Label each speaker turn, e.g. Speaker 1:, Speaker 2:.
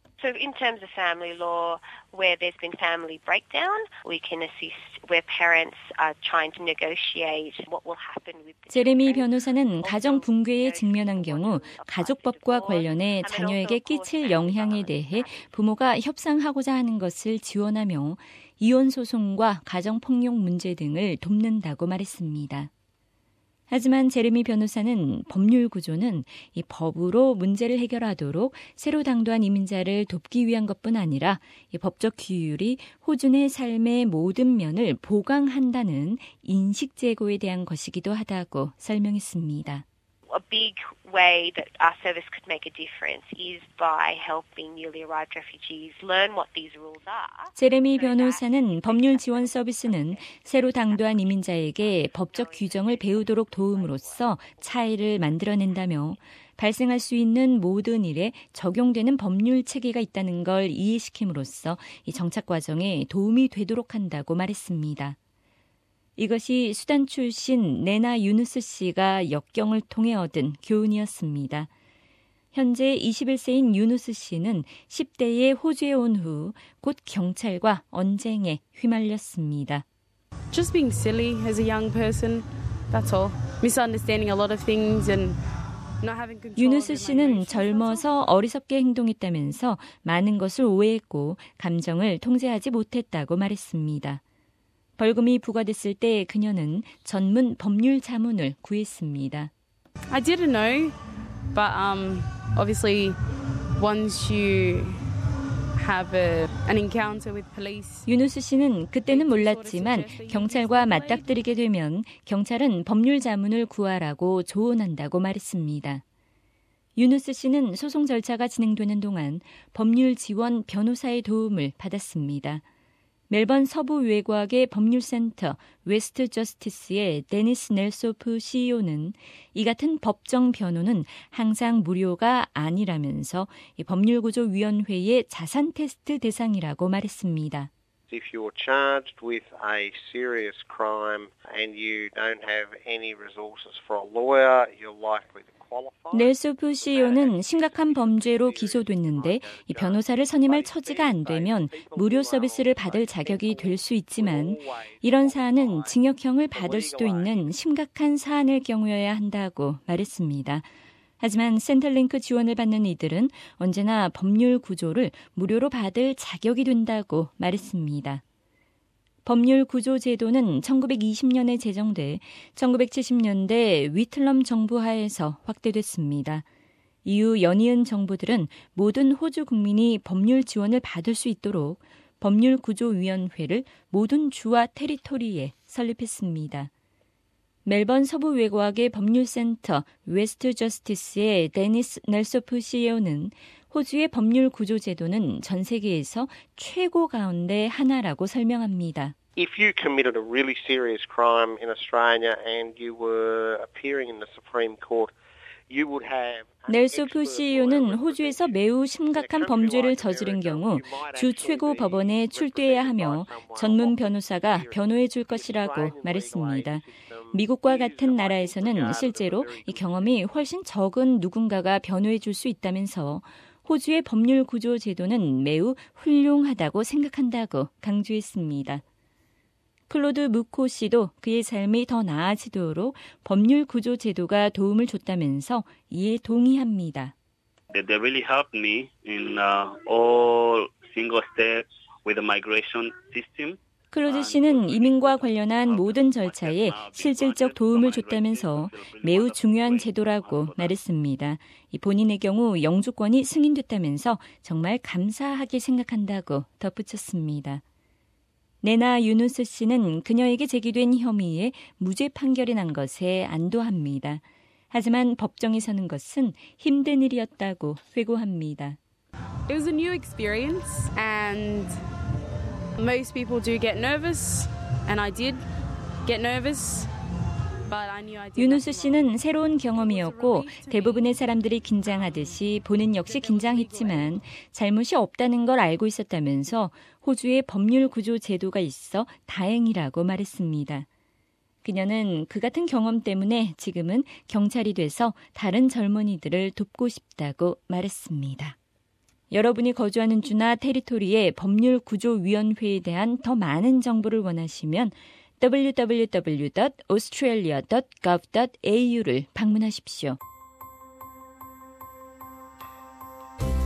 Speaker 1: So in terms of family law, where there's been family breakdown, we can assist where parents are trying to negotiate what will happen with the
Speaker 2: 제레미 변호사는 가정 붕괴에 직면한 경우 가족법과 관련해 자녀에게 끼칠 영향에 대해 부모가 협상하고자 하는 것을 지원하며 이혼 소송과 가정 폭력 문제 등을 돕는다고 말했습니다. 하지만 제레미 변호사는 법률 구조는 이 법으로 문제를 해결하도록 새로 당도한 이민자를 돕기 위한 것뿐 아니라 이 법적 규율이 내 삶의 모든 면을 보강한다는 인식 제고에 대한 것이기도 하다고 설명했습니다.
Speaker 1: A big way that our service could make a difference is by helping newly arrived refugees learn what these rules are.
Speaker 2: 제레미 변호사는 법률 지원 서비스는 새로 당도한 이민자에게 법적 규정을 배우도록 도움으로써 차이를 만들어낸다며 발생할 수 있는 모든 일에 적용되는 법률 체계가 있다는 걸 이해시킴으로써 이 정착 과정에 도움이 되도록 한다고 말했습니다. 이것이 수단 출신 네나 유누스 씨가 역경을 통해 얻은 교훈이었습니다. 현재 21세인 유누스 씨는 10대에 호주에 온 후 곧 경찰과 언쟁에 휘말렸습니다.
Speaker 3: Just being silly as a young person, that's all. Misunderstanding a lot of things and
Speaker 2: 유누스 씨는 젊어서 어리석게 행동했다면서 많은 것을 오해했고 감정을 통제하지 못했다고 말했습니다. 벌금이 부과됐을 때 그녀는 전문 법률 자문을 구했습니다.
Speaker 3: I didn't know, but um, obviously once you have a, an encounter with police.
Speaker 2: 유누스 씨는 그때는 몰랐지만 경찰과 맞닥뜨리게 되면 경찰은 법률 자문을 구하라고 조언한다고 말했습니다. 유누스 씨는 소송 절차가 진행되는 동안 법률 지원 변호사의 도움을 받았습니다. 멜번 서부외곽의 법률센터 웨스트 저스티스의 데니스 넬소프 CEO는 이 같은 법정 변호는 항상 무료가 아니라면서 법률구조위원회의 자산 테스트 대상이라고 말했습니다.
Speaker 4: if you're charged with a serious crime and you don't have any resources for a lawyer, you're likely
Speaker 2: 넬소프 CEO는 심각한 범죄로 기소됐는데 이 변호사를 선임할 처지가 안 되면 무료 서비스를 받을 자격이 될 수 있지만 이런 사안은 징역형을 받을 수도 있는 심각한 사안일 경우여야 한다고 말했습니다. 하지만 센터링크 지원을 받는 이들은 언제나 법률 구조를 무료로 받을 자격이 된다고 말했습니다. 법률 구조 제도는 1920년에 제정돼 1970년대 위틀럼 정부 하에서 확대됐습니다. 이후 연이은 정부들은 모든 호주 국민이 법률 지원을 받을 수 있도록 법률 구조 위원회를 모든 주와 테리토리에 설립했습니다. 멜번 서부 외곽의 법률센터 웨스트 저스티스의 데니스 넬소프 CEO는 호주의 법률 구조 제도는 전 세계에서 최고 가운데 하나라고 설명합니다.
Speaker 4: If you committed a really serious crime in Australia and you were appearing in the Supreme Court,
Speaker 2: 넬소프 CEO는 호주에서 매우 심각한 범죄를 저지른 경우 주 최고 법원에 출두해야 하며 전문 변호사가 변호해 줄 것이라고 말했습니다. 미국과 같은 나라에서는 실제로 이 경험이 훨씬 적은 누군가가 변호해 줄 수 있다면서 호주의 법률 구조 제도는 매우 훌륭하다고 생각한다고 강조했습니다. 클로드 무코 씨도 그의 삶이 더 나아지도록 법률 구조 제도가 도움을 줬다면서 이에 동의합니다.
Speaker 5: They really helped me in uh, all single step with the migration system.
Speaker 2: 클로드 씨는 이민과 관련한 모든 절차에 실질적 도움을 줬다면서 매우 중요한 제도라고 말했습니다. 본인의 경우 영주권이 승인됐다면서 정말 감사하게 생각한다고 덧붙였습니다. 네나 유누스 씨는 그녀에게 제기된 혐의에 무죄 판결이 난 것에 안도합니다. 하지만 법정에 서는 것은 힘든 일이었다고 회고합니다.
Speaker 3: It was a new experience and most people do get nervous and I did get nervous.
Speaker 2: 유누스 씨는 새로운 경험이었고 대부분의 사람들이 긴장하듯이 본인 역시 긴장했지만 잘못이 없다는 걸 알고 있었다면서 호주의 법률 구조 제도가 있어 다행이라고 말했습니다. 그녀는 그 같은 경험 때문에 지금은 경찰이 돼서 다른 젊은이들을 돕고 싶다고 말했습니다. 여러분이 거주하는 주나 테리토리의 법률 구조 위원회에 대한 더 많은 정보를 원하시면 www.australia.gov.au를 방문하십시오.